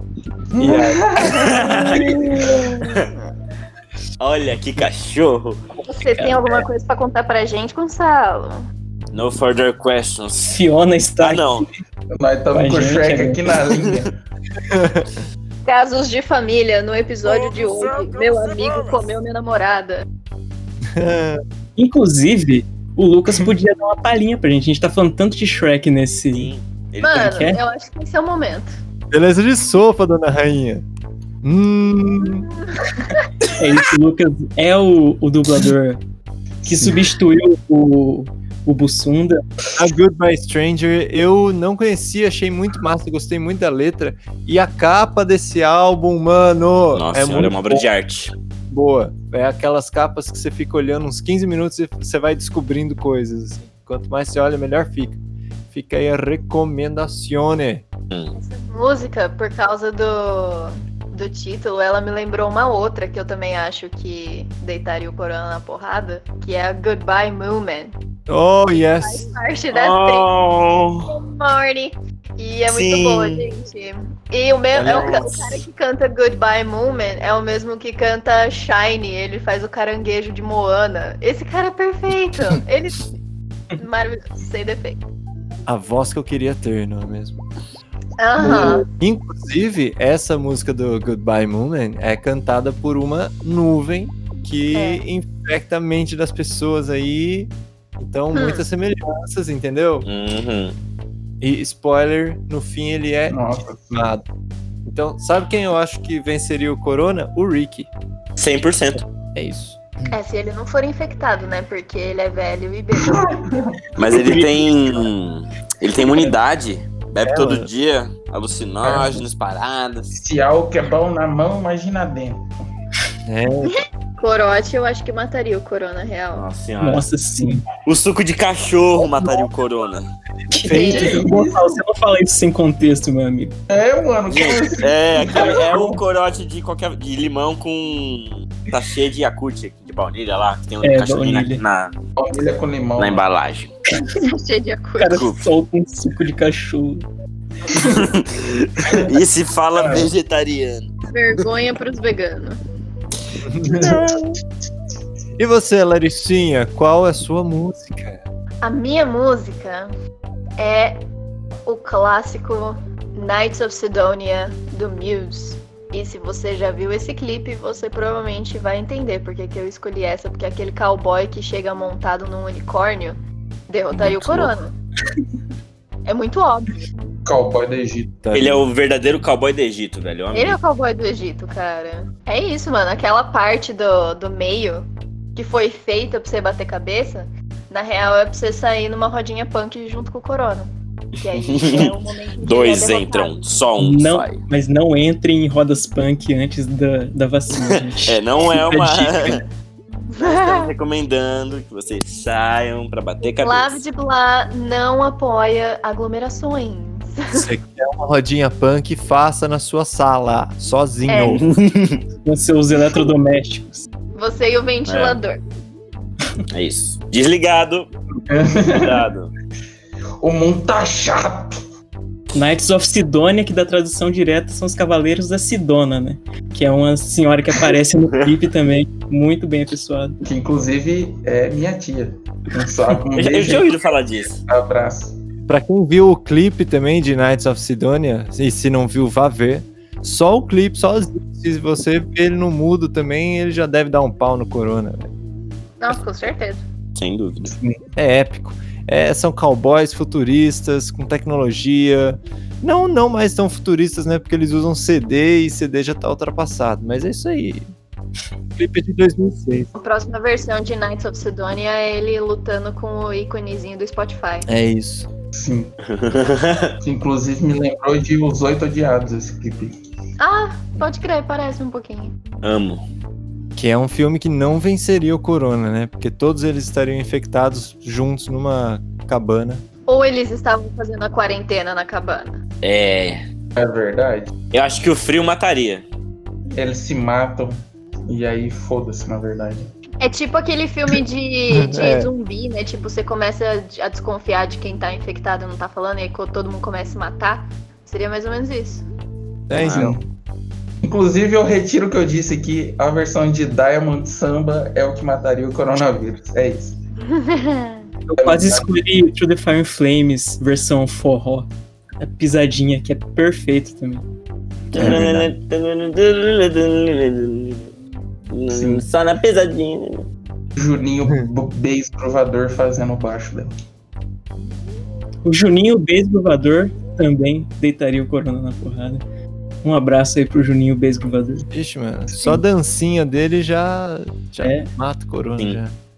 E aí, Olha que cachorro. Você tem alguma coisa pra contar pra gente, Gonçalo? No further questions. Fiona está. Ah, não. nós Vai, estamos com o gente, Shrek é aqui na linha. Casos de família no episódio de hoje. Meu amigo comeu minha namorada. Inclusive, o Lucas podia dar uma palhinha pra gente. A gente tá falando tanto de Shrek nesse. Sim. Ele tá- Mano, quer? eu acho que esse é o momento. Beleza de sopa, dona rainha. Hum, É isso, o Lucas é o, o dublador que substituiu o, o Bussunda. a Goodbye Stranger eu não conhecia, achei muito massa, gostei muito da letra. E a capa desse álbum, mano, Nossa é senhora, é muito uma obra de arte. boa. É aquelas capas que você fica olhando uns 15 minutos e você vai descobrindo coisas. assim. Quanto mais você olha, melhor fica. Fica aí a recomendazione. Essa música, por causa do, do título, ela me lembrou uma outra que eu também acho que deitaria o Corona na porrada, que é a Goodbye Movement. Oh, yes. Parte das Ah. oh. Oh, Morning. E é muito Sim. boa, gente. E o mesmo é o, ca- Nossa. o cara que canta Goodbye Movement é o mesmo que canta Shine, ele faz o caranguejo de Moana. Esse cara é perfeito. Ele maravilhoso, sem defeito. A voz que eu queria ter, não é mesmo? Aham. Inclusive, essa música do Goodbye Moon é cantada por uma nuvem que É. infecta a mente das pessoas aí. Então, Hum. muitas semelhanças, entendeu? uhum. E spoiler, no fim ele é Nossa. amado. Então, sabe quem eu acho que venceria o Corona? O Rick. 100%. É isso. É, se ele não for infectado, né? Porque ele é velho e bêbado. Mas ele tem. Ele tem imunidade. Bebe É, todo mano. dia, alucinógenos, paradas. Se algo que é bom na mão, imagina dentro. É, Corote, eu acho que mataria o Corona real. Nossa senhora. Nossa, sim. O suco de cachorro mataria o corona. Feito. Gonçalo, Você não fala isso sem contexto, meu amigo. É, mano, como assim? Gente, é, aquele- é o corote de qualquer. de limão com. tá cheio de Yakut, de baunilha lá, que tem um É, cachorrinho baunilha. na, na, Baunilha com limão. na embalagem. Cheio de O acordo. cara Desculpa. solta um suco de cachorro. E se fala Cara. vegetariano. Vergonha pros veganos. E você, Laricinha, qual é a sua música? A minha música é o clássico Knights of Sidonia do Muse. E se você já viu esse clipe, você provavelmente vai entender porque que eu escolhi essa, porque aquele cowboy que chega montado num unicórnio derrotaria Muito o Corona. É muito óbvio. Cowboy do Egito. Tá Ele é o verdadeiro cowboy do Egito, velho. homem. Ele é o cowboy do Egito, cara. É isso, mano. Aquela parte do, do meio que foi feita pra você bater cabeça, na real é pra você sair numa rodinha punk junto com o Corona. Que aí é o momento em que Dois ele é derrotado. entram, só um Não, sai. mas não entrem em rodas punk antes da, da vacina, gente. É, não é Fica a uma. dica. Estamos recomendando que vocês saiam pra bater Flávio cabeça. de Blá não apoia aglomerações. Você quer uma rodinha punk, faça na sua sala, sozinho. É. Com seus eletrodomésticos. Você e o ventilador. É isso. Desligado. Cuidado. O mundo tá chato. Knights of Sidonia, que da tradução direta são os Cavaleiros da Sidona, né? Que é uma senhora que aparece no clipe também. Muito bem apessoado. Que inclusive é minha tia. Não sabe um Eu já, eu já beijo, tinha ouvido falar disso. abraço. É. Pra quem viu o clipe também de Knights of Sidonia, e se não viu, vá ver. Só o clipe, sozinho. Se você vê ele no mudo também, ele já deve dar um pau no Corona. velho. Nossa, com certeza. Sem dúvida. É épico. É, são cowboys futuristas, com tecnologia. Não, não mais tão futuristas, né? Porque eles usam CD e CD já tá ultrapassado. Mas é isso aí. O clipe é de 2006. A próxima versão de Knights of Sidonia é ele lutando com o íconezinho do Spotify. É isso. Sim. Que, Inclusive me lembrou de Os Oito Odiados, esse clipe. Ah, pode crer, parece um pouquinho. Amo. Que é um filme que não venceria o Corona, né? Porque todos eles estariam infectados juntos numa cabana. Ou eles estavam fazendo a quarentena na cabana. É. É verdade. Eu acho que o frio mataria. Eles se matam e aí foda-se, na verdade. É tipo aquele filme de, de É. zumbi, né? Tipo, você começa a, a desconfiar de quem tá infectado e não tá falando, e aí co- todo mundo começa a se matar. Seria mais ou menos isso. É, então. Ah. Inclusive, eu retiro o que eu disse que a versão de Diamond Samba é o que mataria o coronavírus. É isso. Eu quase escolhi Through the Fire and Flames, versão forró. A pisadinha, que é perfeito também. É Sim. Só na pesadinha. Juninho Base Provador fazendo o baixo dela. O Juninho Besgruvador também deitaria o Corona na porrada. Um abraço aí pro Juninho Besgruvador. Ixi, mano. Só a dancinha dele já, já É. mata o corona. Sim. já.